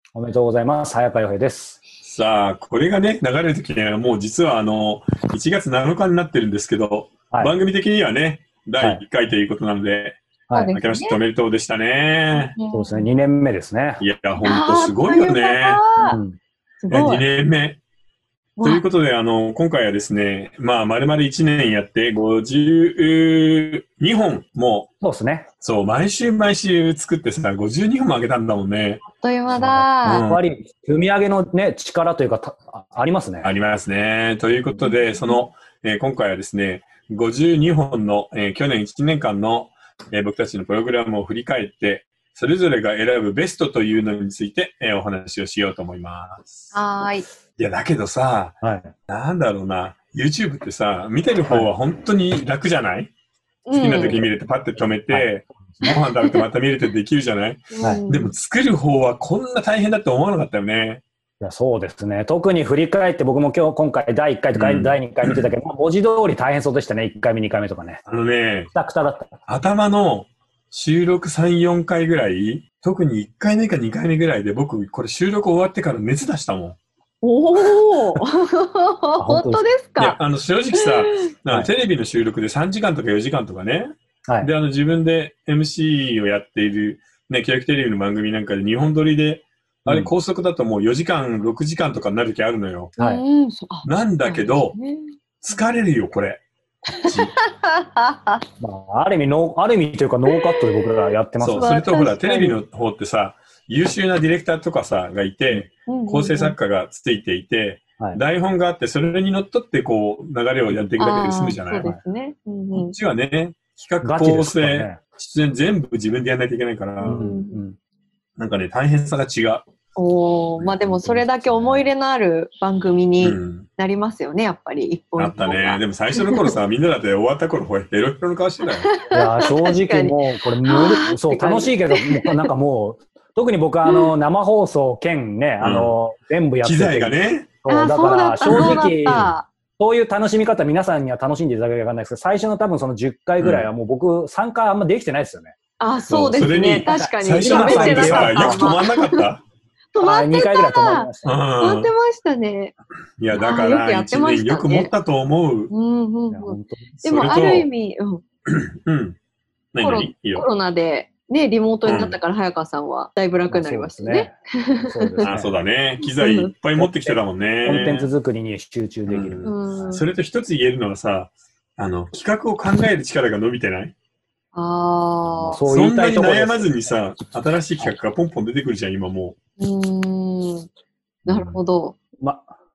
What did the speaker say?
おめでとうございます。早川洋平です。さあ、これがね、流れてきて、もう実はあの、1月7日になってるんですけど、はい番組的にはね、第1回ということなので、はいそう明けでますしねておめでとうでしたね。うんそうですね、2年目ですね。いや、ほんとすごいよね。あうんーいや2す年目。ごとい。いうことで、あの、今回はですね、まあ、丸々1年やって、52本も、そうですね。そう、毎週毎週作ってさ、52本もあげたんだもんね。あっという間うだ。んやっぱり、積み上げのね、力というか、たあありますね。ありますね。ということで、その、えー今回はですね、52本の、えー去年1年間の、えー僕たちのプログラムを振り返って、それぞれが選ぶベストというのについて、えーお話をしようと思います。はーい。いや、だけどさ、はい。なんだろうな、YouTube ってさ、見てる方は本当に楽じゃない、好きな時に見れてパッて止めて、ご飯食べてまた見れてできるじゃないはいうんでも作る方はこんな大変だって思わなかったよね。いやそうですね。特に振り返って、僕も今日、今回、第1回とか、うん第2回見てたけど、まあ文字通り大変そうでしたね。1回目、2回目とかね。あのね、くたくただった。頭の収録3、4回ぐらい、特に1回目か2回目ぐらいで僕、これ収録終わってから熱出したもん。おお。本本当当ですいやか。、あの、正直さ、あはのいテレビの収録で3時間とか4時間とかね、はい。で、あの、自分で MC をやっている、ね、教育テレビの番組なんかで日本撮りで、あれうん高速だともう4時間、6時間とかになる時あるのよ。はいうん、そうあなんだけど、ね疲れるよ、これ。まあ、ある意味ノー、ある意味というか、ノーカットで僕らやってますそねう、それとほら、確かテレにビの方ってさ、優秀なディレクターとかさ、がいて、構成作家がついていて、はい台本があって、それにのっとってこう、流れをやっていくだけで済むじゃないあーそうですね。うんうこんっちはね、企画ガチで構すか成、らね。出演全部自分でやらないといけないから、うんうんなんかね、大変さが違おお、まあでもそれだけ思い入れのある番組う。うにん。なりますよね、やっぱり一本あ一った本ね。が。でも最初の頃さ、みんなだって終わった頃、ほら、ヘロヘロの顔してたよ。いや、正確か直にもう、これ無理、そってう、感じ楽しいけど、もうなんかもう、特に僕はあの、生放送兼ね、あの、全部やって機て。材がね。そう。あだそかうだっら、た正そうだっ直、たそういう楽しみ方、皆さんには楽しんでいただけるかわかんないですけど、最初の多分その10回ぐらいはもう僕、参加あんまできてないですよね。あ、そうでそすれねに。確かに。最初の喋っ頃てでなかさ、っよたく止まんなかった。止まっはい二2回ぐらい止まりました。止まうってん。ましたね。いや、だかあーよくやら、って一ましたね年よく持ったと思う。うんういんやうん。本当でもあそれとる意味、うん、コうん。何ロ々コいいよ。ロナで、ね、リモートになったから早川さんはだいぶ楽になりましたね。そうですね。あ、そうだね。機材いっぱい持ってきてたもんね。コンテンツ作りに集中できる。うんそれと一つ言えるのはさ、あの、企画を考える力が伸びてないああ、そうそ言いんたないにところで悩すまずにさ、新しい企画がポンポン出てくるじゃん、今もうーん。なるほど。ま、